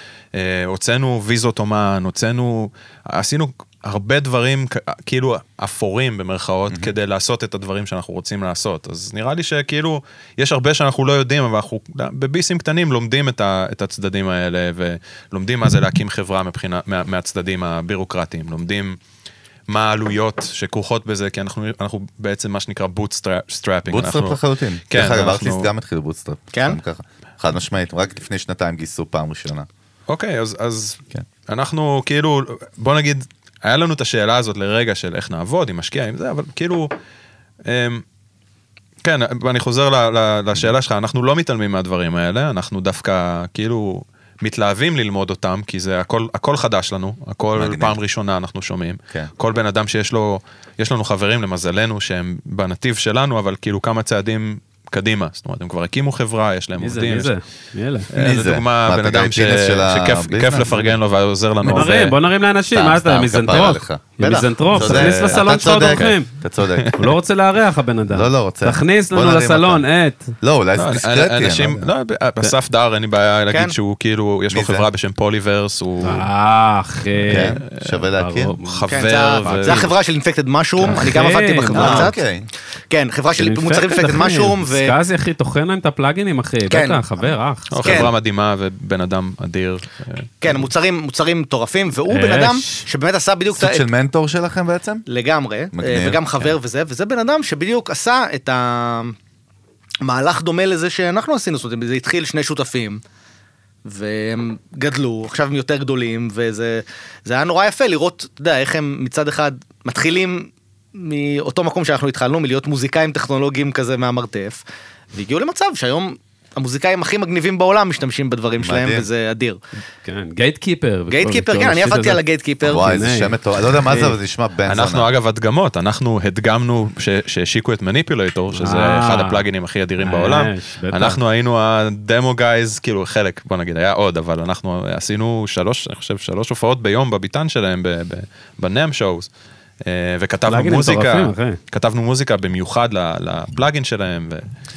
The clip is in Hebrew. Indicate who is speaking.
Speaker 1: אה, הוצאנו ויזות אומן, הוצאנו, עשינו הרבה דברים כאילו אפורים במרכאות, כדי לעשות את הדברים שאנחנו רוצים לעשות. אז נראה לי שכאילו, יש הרבה שאנחנו לא יודעים, אבל אנחנו בביסים קטנים לומדים את, ה, את הצדדים האלה, ולומדים מה זה להקים חברה מבחינה, מה, מהצדדים הבירוקרטיים, לומדים... מה העלויות שכרוכות בזה, כי אנחנו, אנחנו בעצם מה שנקרא בוטסטראפינג.
Speaker 2: בוטסטראפ לחלוטין.
Speaker 1: כן,
Speaker 2: דרך אגב,
Speaker 1: אנחנו-
Speaker 2: ארטיסט גם התחילו בוטסטראפ.
Speaker 3: כן?
Speaker 2: חד משמעית, רק לפני שנתיים גייסו פעם ראשונה.
Speaker 1: אוקיי, אז, אז
Speaker 2: כן.
Speaker 1: אנחנו כאילו, בוא נגיד, היה לנו את השאלה הזאת לרגע של איך נעבוד, עם משקיע, עם זה, אבל כאילו, אמ, כן, ואני חוזר ל, ל, לשאלה שלך, אנחנו לא מתעלמים מהדברים האלה, אנחנו דווקא כאילו מתלהבים ללמוד אותם, כי זה הכל, הכל חדש לנו, הכל
Speaker 2: מגניב.
Speaker 1: פעם ראשונה אנחנו שומעים.
Speaker 2: כן.
Speaker 1: כל בן אדם שיש לו, יש לנו חברים למזלנו שהם בנתיב שלנו, אבל כאילו כמה צעדים קדימה, זאת אומרת, הם כבר הקימו חברה, יש להם עובדים.
Speaker 4: מי זה? מי אלה?
Speaker 1: אה,
Speaker 2: מי
Speaker 1: זה
Speaker 2: זה?
Speaker 1: דוגמה,
Speaker 2: מה,
Speaker 1: בן אדם שכיף לפרגן לו ועוזר לנו.
Speaker 4: בוא נרים, בוא נרים לאנשים, מה אתה, מיזנטרופ? מיזנטרופ,
Speaker 2: צודק,
Speaker 4: תכניס לסלון שלך עוד אורחים.
Speaker 2: אתה צודק.
Speaker 4: הוא לא רוצה לארח הבן אדם.
Speaker 2: לא, לא רוצה.
Speaker 4: תכניס לנו לסלון. את.
Speaker 2: לא, אולי
Speaker 1: לא,
Speaker 2: זה דיסקרטי. אני
Speaker 1: אנשים,
Speaker 2: לא.
Speaker 1: לא, אסף דר, אין לי בעיה להגיד
Speaker 3: כן.
Speaker 1: שהוא כאילו, יש לו? חברה בשם פוליברס, הוא
Speaker 4: אה, אחי.
Speaker 2: כן, שווה להכיר.
Speaker 3: כן,
Speaker 1: חבר.
Speaker 3: זה- החברה של אינפקטד משום, אני גם עבדתי בחברה
Speaker 4: אה,
Speaker 3: קצת.
Speaker 2: אוקיי.
Speaker 3: כן, חברה של מוצרים
Speaker 4: Infected,
Speaker 3: אינפקטד. משום, ו...
Speaker 4: סקאזי, אחי, טוחן להם את הפלאגינים, אחי.
Speaker 3: כן.
Speaker 4: בטח, חבר, אח.
Speaker 3: כן.
Speaker 1: חברה מדהימה ובן אדם אדיר.
Speaker 3: כן, מוצרים מוצרים מטורפים, והוא בן. אדם שבאמת עשה בדיוק את
Speaker 2: סוג. של מנטור שלכם בעצם?
Speaker 3: לגמרי,
Speaker 2: מגניב.
Speaker 3: אה, וגם חבר וזה, וזה בן אדם שבדיוק עשה את המהלך דומה לזה שאנחנו עשינו, זאת אומרת, זה התחיל שני שותפים, והם גדלו, עכשיו הם יותר גדולים, וזה זה היה נורא יפה לראות, אתה יודע, איך הם מצד אחד מתחילים מאותו מקום שאנחנו התחלנו, מלהיות מוזיקאים טכנולוגיים כזה מהמרתף, והגיעו למצב שהיום המוזיקאים הכי מגניבים בעולם משתמשים בדברים שלהם. וזה אדיר.
Speaker 4: כן, גייטקיפר.
Speaker 3: גייטקיפר, כן, אני עבדתי על הגייטקיפר.
Speaker 2: וואי, איזה. שם מטורף, אני לא יודע מה זה, אבל זה נשמע בן זונה.
Speaker 1: אנחנו אגב הדגמות, אנחנו הדגמנו ש- שהשיקו את מניפולטור, שזה
Speaker 4: אה.
Speaker 1: אחד הפלאגינים הכי אדירים
Speaker 4: אה,
Speaker 1: בעולם. אנחנו היינו הדמו גייז, כאילו חלק, בוא נגיד, היה עוד, אבל אנחנו עשינו שלוש, אני חושב, שלוש הופעות ביום בביתן שלהם, בנאם שואוז. אה, וכתבנו מוזיקה. כתבנו מוזיקה במיוחד ל- לפלאגין שלהם.